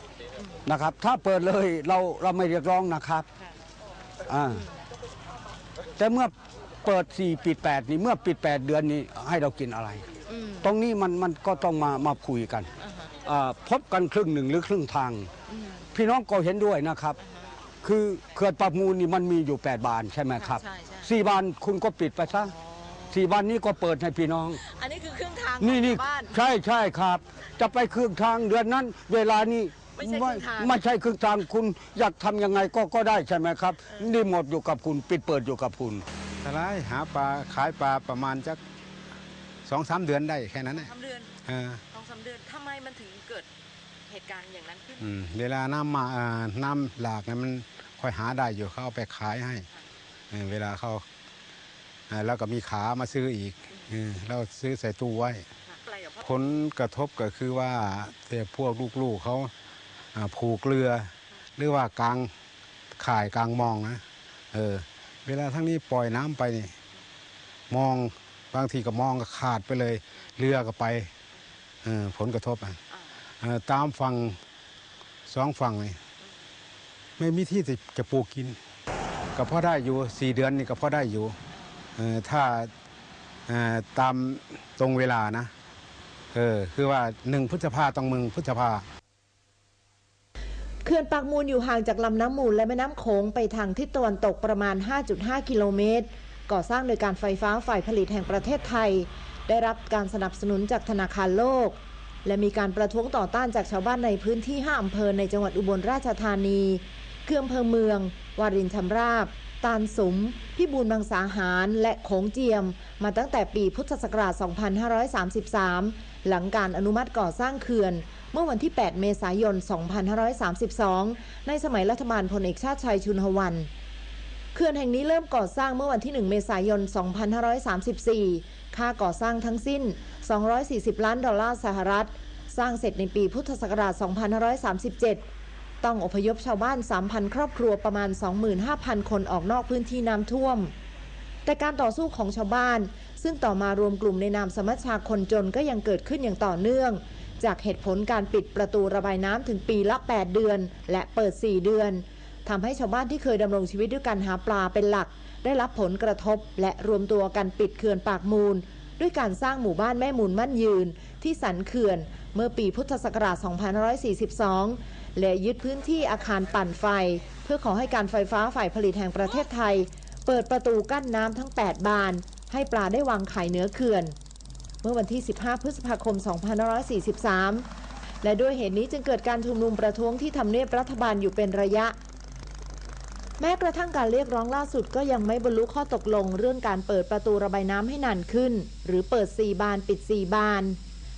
นะครับ ถ้าเปิดเลยเราเราไม่เรียกร้องนะครับค่ะอ่าแต่เมื่อเปิด 4 ปิด 8 นี่เมื่อปิด 8 เดือนนี้ให้เรากินอะไรอืมตรงนี้มันมันก็ต้องมามาคุยกันอ่าฮะอ่าพบกันครึ่งหนึ่งหรือครึ่งทางอืมพี่น้องก็เห็นด้วยนะครับ คือเขื่อนปากมูลนี่มันมีอยู่ 8 บานใช่ไหมครับใช่ใช่สี่บานคุณก็ปิดไปซะ สี่บานนี้ก็เปิดให้พี่น้อง อันนี้คือครึ่งทางนี่ของนี่ชาวบ้าน ใช่ใช่ครับ จะไปครึ่งทางเดือนนั้น เวลานี้ไม่ใช่ครึ่งทาง ไม่ใช่ครึ่งทางคุณอยากทำยังไงก็ก็ได้ใช่ไหมครับ นี่หมดอยู่กับคุณ ปิดเปิดอยู่กับคุณอะไรหาปลาขายปลาประมาณจักสองสามเดือนได้แค่นั้นแหละทำเดือนเออสองสามเดือนทำไมมันถึงเกิดเหตุการณ์อย่างนั้นขึ้น อืมเวลาน้ำมาอ่าน้ำหลากเนี่ยมันค่อยหาได้อยู่เขาเอาไปขายให้เออเวลาเขาอ่า แล้วก็มีขามาซื้ออีกเออแล้วซื้อใส่ตู้ไว้อะไรกับพ่อผลกระทบก็คือว่าแต่พวกลูกๆเขาอ่าผูกเรือ หรือว่ากลางข่ายกลางมองนะเออเวลาทั้งนี้ปล่อยน้ำไปนี่มองบางทีก็มองก็ขาดไปเลย เรือก็ไปเออผลกระทบอะอ่าเอ่อตามฝั่งสองฝั่งนี่ไม่มีที่จะจะปลูกกิน ก็พอได้อยู่สี่เดือนนี่ก็พอได้อยู่เอ่อ ถ้าออตามตรงเวลานะเออคือว่าหนึ่งพฤษภาต้องมึงพฤษภาเขื่อนปากมูลอยู่ห่างจากลำน้ำมูลและแม่น้ำโขงไปทางทิศตะวันตกประมาณ 5.5 กิโลเมตร ก่อสร้างโดยการไฟฟ้าฝ่ายผลิตแห่งประเทศไทย ได้รับการสนับสนุนจากธนาคารโลก และมีการประท้วงต่อต้านจากชาวบ้านในพื้นที่ 5 อำเภอในจังหวัดอุบลราชธานี เคืออำเภอเมือง วารินชำราบ ตาลสุมพิบูลมังสาหาร และโขงเจียม มาตั้งแต่ปีพุทธศักราช 2533 หลังการอนุมัติก่อสร้างเขื่อน เมื่อวันที่ 8 เมษายน 2532 ในสมัยรัฐบาลพลเอกชาติชัยชุนหวันเขื่อนแห่งนี้เริ่มก่อสร้างเมื่อวันที่ 1 เมษายน 2534 ค่าก่อสร้างทั้งสิ้น 240 ล้านดอลลาร์สหรัฐ สร้างเสร็จในปีพุทธศักราช 2537 ต้องอพยพชาวบ้าน 3,000 ครอบครัวประมาณ 25,000 คนออกนอกพื้นที่น้ำท่วม แต่การต่อสู้ของชาวบ้าน ซึ่งต่อมารวมกลุ่มในนามสมัชชาคนจนก็ยังเกิดขึ้นอย่างต่อเนื่อง จากเหตุผลการปิดประตูระบายน้ำถึงปีละ 8 เดือน และเปิด 4 เดือนทำให้ชาวบ้านที่เคยดำรงชีวิตด้วยการหาปลาเป็นหลัก ได้รับผลกระทบ และรวมตัวกันปิดเขื่อนปากมูล ด้วยการสร้างหมู่บ้านแม่มูลมั่นยืน ที่สันเขื่อน เมื่อปีพุทธศักราช 2542 และยึดพื้นที่อาคารปั่นไฟ เพื่อขอให้การไฟฟ้าฝ่ายผลิตแห่งประเทศไทย เปิดประตูกั้นน้ำทั้ง 8 บาน ให้ปลาได้วางไข่เหนือเขื่อน เมื่อวันที่ 15 พฤษภาคม 2543 และด้วยเหตุนี้จึงเกิดการชุมนุมประท้วงที่ทำเนียบรัฐบาลอยู่เป็นระยะ แม้กระทั่งการเรียกร้องล่าสุดก็ยังไม่บรรลุข้อตกลง เรื่องการเปิดประตูระบายน้ำให้นานขึ้น หรือเปิด 4 บานปิด 4 บาน